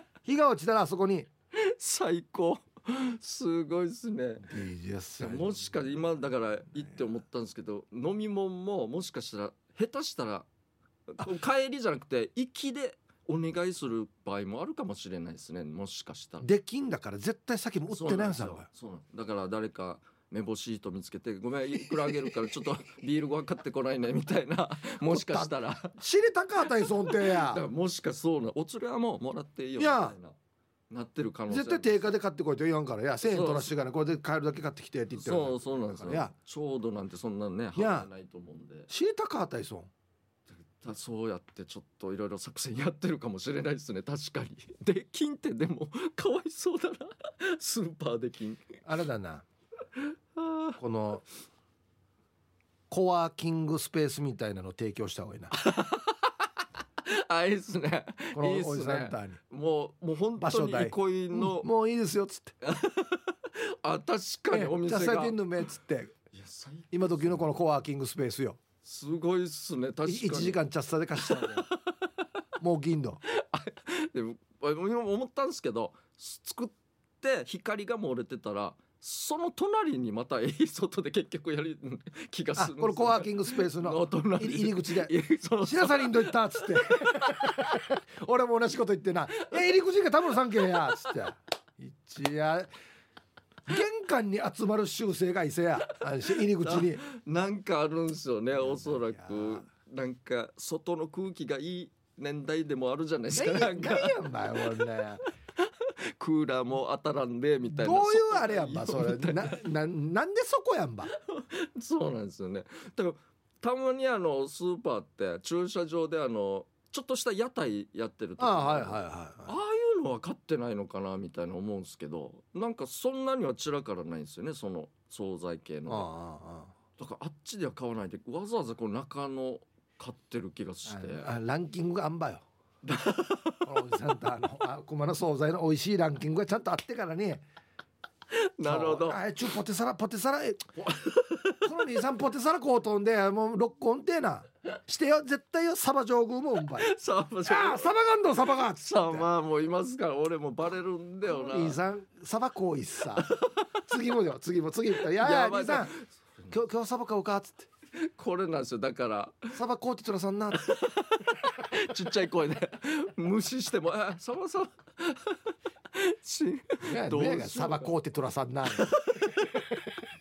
日が落ちたらあそこに最高すごいですね DJ さんもしかして今だから行って思ったんですけど飲み物ももしかしたら下手したら帰りじゃなくて行きでお願いする場合もあるかもしれないですねもしかしたらできんだから絶対先も売ってないんさそうなんですよそうなんだから誰か目星シート見つけて「ごめんいくらあげるからちょっとビール分かってこないね」みたいなもしかしたらだ知れた かあたいそんて やからもしかそうなお釣りはもうもらっていいよいみたいやななってる可能性絶対定価で買ってこいと言わんからいや1000円取らしてからこれで買えるだけ買ってきてって言ってるそうそうなんですだからいよやちょうどなんてそんなねいやはないと思うんで知れたかあたいそんだそうやってちょっといろいろ作戦やってるかもしれないですね確かにで金ってでもかわいそうだなスーパーで金あれだなあこのコワーキングスペースみたいなの提供した方がい いなーあいいっすねこのいいっおすじねさんたにもうもう本場所当代に憩いの、もういいですよっつってあ確かにおじゃ店あが、最近の目っつっていや最今時のこのコワーキングスペースよすごいっすね確かに1時間チャッサで貸した のよもう銀のでもあ今思ったんですけど作って光が漏れてたらその隣にまたいい外で結局やる気があするんですよねこれコワーキングスペースのの隣入り入り口でいやその白リンど行ったっつって 俺も同じこと言ってな「え入り口が田村さんけや」っつって一夜玄関に集まる習性が伊勢やあし入り口になんかあるんですよねおそらいやくなんか外の空気がいい年代でもあるじゃないですか何なやん何かやんばよ俺ねクーラーも当たらんでみたいどなういうあれやんばばそれなななんでそこやんばそうなんですよね。だからたまにあのスーパーって駐車場であのちょっとした屋台やってる時ああはいはいあはいあはいいうのは買ってないのかなみたいな思うんですけどなんかそんなには散らからないんですよねその惣菜系ああのああだからあっちでは買わないでわざわざこの中野買ってる気がしてあランキングがあんばよおじさんとあのあ駒の惣菜の美味しいランキングがちゃんとあってからね なるほそうどあちゅポテサラポテサラえこの兄さんポテサラこうとんでもう六個んてえなしてよ絶対よサバ上宮もうん ばいさあああサバガンドサバがつってさあまあもういますから俺もバレるんだよな兄さんサバこういっ さ次もよ次も次行ったらいやいややばい兄さん今日今日サバ買おうかっつってこれなんですよだからサバこうってつらさ んなっつってちっちゃい声で無視しても「あさま さま」しいやどうしよういやサバこうってつらさん な